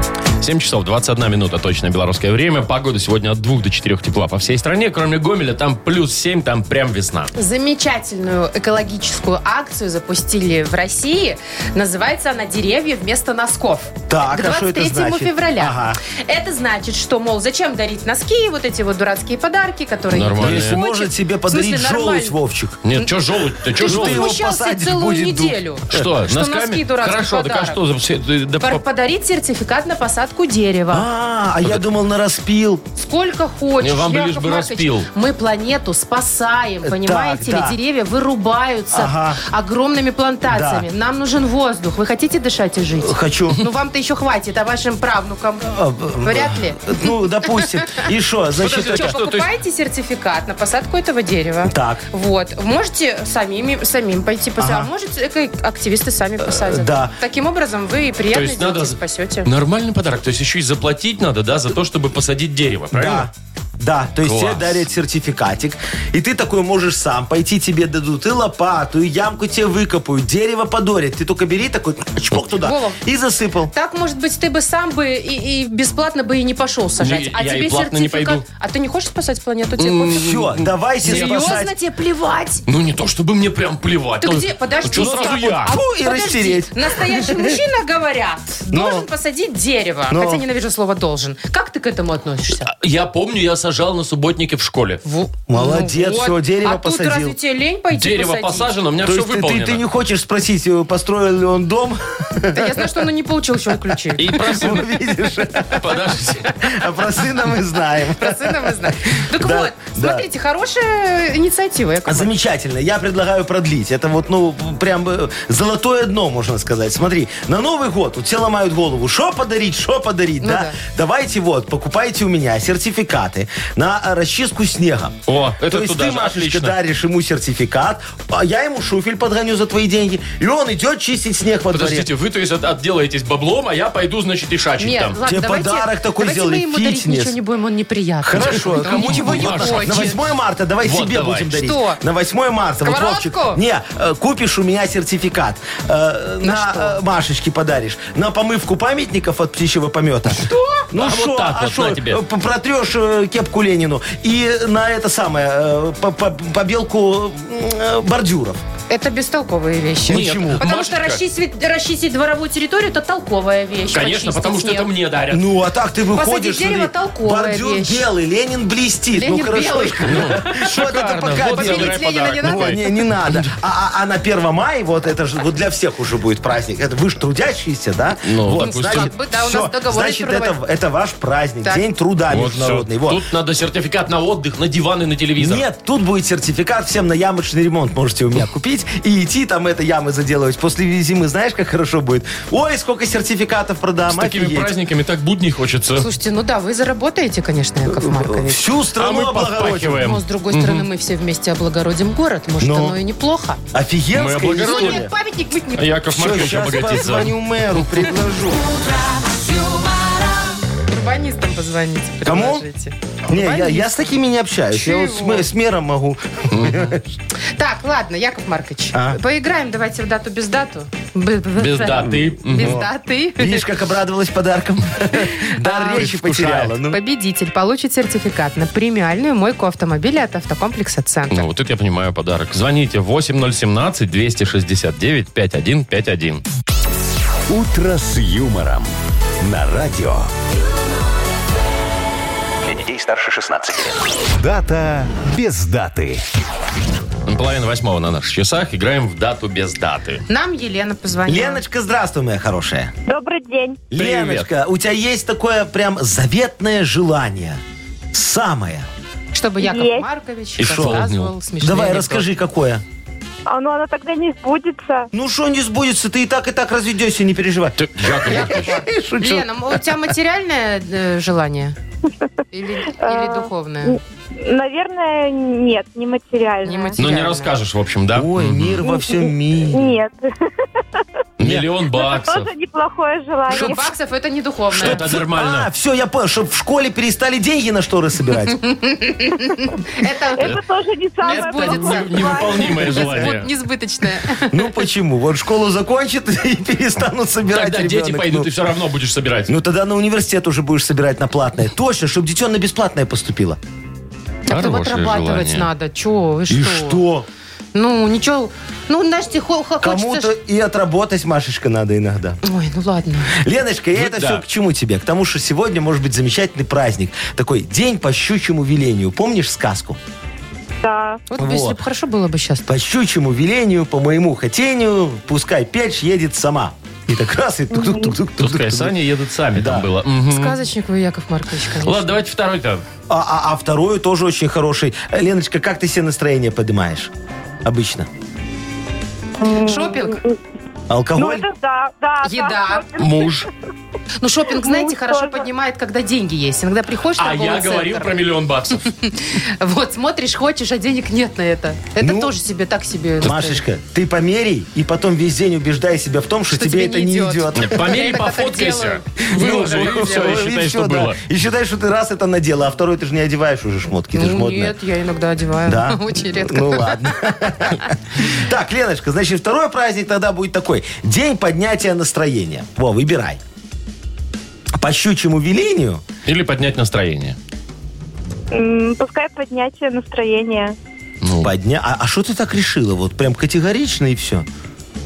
7 часов 21 минута, точно белорусское время. Погода сегодня от 2 до 4 тепла по всей стране. Кроме Гомеля, там плюс 7, там прям весна. Замечательную экологическую акцию запустили в России. Называется она «Деревья вместо носков». Так, К а что это 23 значит? февраля. Ага. Это значит, что, мол, зачем дарить носки, вот эти вот дурацкие подарки, которые... никто не Нормально. Если хочет. может себе В смысле, подарить нормально? желудь, Вовчик. Нет, что желудь-то? Что Ты же желудь? желудь? возмущался посадишь, целую будет дуть. неделю. Что, Что носками? носки дурацкий Хорошо, так а подарок. что за... все- да- да Пар- по- Подарить сертификат на посадку ветку дерева. А, а я думал на распил. Сколько хочешь. Не, вам бы Яков лишь бы Маркович, распил. Мы планету спасаем, Э, понимаете так, да. ли? Деревья вырубаются Ага. огромными плантациями. Нам нужен воздух. Вы хотите дышать и жить? э, Хочу. Ну, вам-то еще хватит, а вашим правнукам А, вряд ли. Ну, допустим. И что, значит, Подожди, это- а Что, что, то есть- покупаете сертификат на посадку этого дерева? Так. Вот. Можете самими, самим пойти посадить. А Ага. Э, можете, активисты сами посадят. да. Таким образом вы и То приятные есть дети надо... спасете. Нормальный подарок. То есть еще и заплатить надо, да, за то, чтобы посадить дерево, правильно? Да. Да, то есть тебе Класс. дарят сертификатик, и ты такой можешь сам пойти, тебе дадут и лопату, и ямку тебе выкопают, дерево подорят. Ты только бери такой, чпок туда, Вова. и засыпал. Так, может быть, ты бы сам бы и, и бесплатно бы и не пошел сажать. Не, а я и тебе платно сертификат. не пойду. А ты не хочешь спасать планету? Тебе М, пофиг? Все, давайте Серьезно, спасать. тебе плевать? Ну не то, чтобы мне прям плевать. Ты Ну, где? Подожди. Что сразу так я? вот. Фу, и Подожди. растереть. Настоящий мужчина, говорят, Но. должен посадить дерево. Но. Хотя ненавижу слово «должен». Как ты к этому относишься? Я помню, я сажал на субботнике в школе. Во- Молодец, ну всё, дерево а посадил. тут разве тебе лень пойти Дерево посадить? посажено, у меня То все есть ты, ты- выполнено. ты не хочешь спросить, э, построил ли он дом? Да я знаю, что оно не получил еще ключи. И про сына- Видишь? Подожди. А про сына мы знаем. Про сына мы знаем. Так Да, вот, да. смотрите, хорошая инициатива. Яков А Маркович. Замечательно. Я предлагаю продлить. Это вот, ну, прям э, золотое дно, можно сказать. Смотри, на Новый год вот все ломают голову. Что подарить, что подарить, Ну да? да. Давайте вот, покупайте у меня сертификаты на э, расчистку снега. О, это То есть туда ты, же, Машечка, отлично. даришь ему сертификат, а я ему шуфель подгоню за твои деньги, и он идет чистить снег во дворе. Подождите, вы, то есть, от- отделаетесь баблом, а я пойду, значит, и шачить Нет, там. ладно, Тебе давайте, подарок такой давайте сделали, мы ему дарить фитнес. ничего не будем, он неприятный. Хорошо, Он кому ничего не Маша, На хочет. 8 марта давай Вот себе давай. будем дарить. Что? На 8 марта. Вот, Сковородку? Вовчик, не, э, купишь у меня сертификат. Э, на что? э, Машечке подаришь. На помывку памятников от птичьего помета. Что? Ну А вот что, так а вот, шо, на тебе. э, п- протрешь э, кепку Ленину и на это самое, э, по- по- побелку э, бордюров. Это бестолковые вещи. Нет, Почему? Потому Машечка, что расчистить, расчистить дворовую территорию это толковая вещь. Конечно, Почистить потому что снег. это мне дарят. Ну, а так ты выходишь, дерево смотри, толковая бордюр вещь. белый, Ленин блестит. Ленин ну, хорошо. белый. Вот это Шикарно. пока Вот дело. Победить забирай Ленина подарок. не надо? Давай. Не, не надо. А, а- а на 1 мая, вот это же вот для всех уже будет праздник. Это вы же трудящиеся, да? Ну, вот, допустим. значит, Как бы, да, у нас всё, договор значит есть это, трудовой. это ваш праздник, Так. День труда Вот всё. международный. Вот. Тут надо сертификат на отдых, на диван и на телевизор. Нет, тут будет сертификат всем на ямочный ремонт. Можете у меня купить и идти там это ямы заделывать. После зимы знаешь, как хорошо будет? Ой, сколько сертификатов продам, С такими офигеть. праздниками так будней хочется. Слушайте, ну да, вы заработаете, конечно, Яков Ну, Маркович. Всю А страну мы облагородим. подпахиваем. Но, с другой стороны, мы все вместе облагородим город. Может, Ну. оно и неплохо. Офигенская Мы Ну, облагородили. Что ли? история. нет, памятник быть не... Яков Всё, Маркович щас обогатится. позвоню мэру, предложу. Урбанистам позвоните, Кому? предложите. Не, я, я с такими не общаюсь. Я вот с, Чего? мэ- с мэром могу. Так, ладно, Яков Маркович, А? поиграем давайте в дату без дату. Без даты. Без даты. Видишь, как обрадовалась подарком. А, Дар речи предвкушает. потеряла. Ну, Победитель получит сертификат на премиальную мойку автомобиля от автокомплекса «Центр». Ну, вот это я понимаю подарок. Звоните 8017-269-5151. «Утро с юмором» на радио. Для детей старше 16 лет. Дата без даты. Половина восьмого на наших часах. Играем в дату без даты. Нам Елена позвонила. Леночка, здравствуй, моя хорошая. Добрый день. Привет. Леночка, у тебя есть такое прям заветное желание? Самое. Чтобы Яков Есть. Маркович И шо рассказывал он смешные Давай, анекдоты. расскажи, какое. А ну она тогда не сбудется. Ну, что не сбудется, ты и так, и так разведешься, не переживай. Ты- Яков Маркович, Шучу. Лена, у тебя материальное э, желание? Или, или А, духовное? Н- Наверное, нет, не Не материально. ну материальное. не расскажешь, в общем, да? Ой, мир во всем мире. Нет. Миллион баксов. Тоже неплохое Шо, желание. баксов это не духовное. Это нормально. А, все, я понял, чтобы в школе перестали деньги на шторы собирать. Это Это тоже не самое сбудется. плохое Не- желание. Невыполнимое вот желание. несбыточное. Ну почему? Вот школу закончат и перестанут собирать Тогда дети ребенок. пойдут, Ну, и все равно будешь собирать. Ну тогда на университет уже будешь собирать на платное. Точно, чтобы дитё на бесплатное поступило. Так его Хорошее отрабатывать желание. надо. Че, вы что? Ну, ничего. Ну, знаешь, тебе хо- хо- хочется... Кому-то ж- и отработать, Машечка, надо иногда. Ой, ну ладно. Леночка, я Ну это да. все к чему тебе? К тому, что сегодня может быть замечательный праздник. Такой день по щучьему велению. Помнишь сказку? Да. Вот, Вот. если бы хорошо было бы сейчас. По щучьему велению, по моему хотению, пускай печь едет сама. И так раз, и тук-тук-тук-тук. Пускай сани едут сами, там было. Мгм. Сказочник вы, Яков Маркович, конечно. Ладно, давайте второй-то. А, а- а вторую тоже очень хороший. Э, Леночка, как ты себе настроение поднимаешь? Обычно. Шопинг? Ну, Алкоголь? это да, да. Еда. да. Муж. Ну, шопинг, знаете, Ну, хорошо тоже. поднимает, когда деньги есть. Иногда приходишь в А торговый я центр, говорил про миллион баксов. Вот, смотришь, хочешь, а денег нет на это. Это Ну, тоже себе так себе. Машечка, ты померяй и потом весь день убеждай себя в том, что, Что тебе тебе это не не идет. идет. Померяй, Я иногда так пофоткайся. делаю. Выложи, Ну, и все, и и считай, всё, что да. было. И считай, что ты раз это надела, а второй ты же не одеваешь уже шмотки, ты же Ну, модная. нет, я иногда одеваю. Да? Очень редко. Ну ладно. Так, Леночка, значит, второй праздник тогда будет такой. День поднятия настроения. Во, выбирай. По щучьему велению Или поднять настроение. М, Пускай поднятие настроения. Ну, подня... А а что ты так решила? Вот прям категорично и все.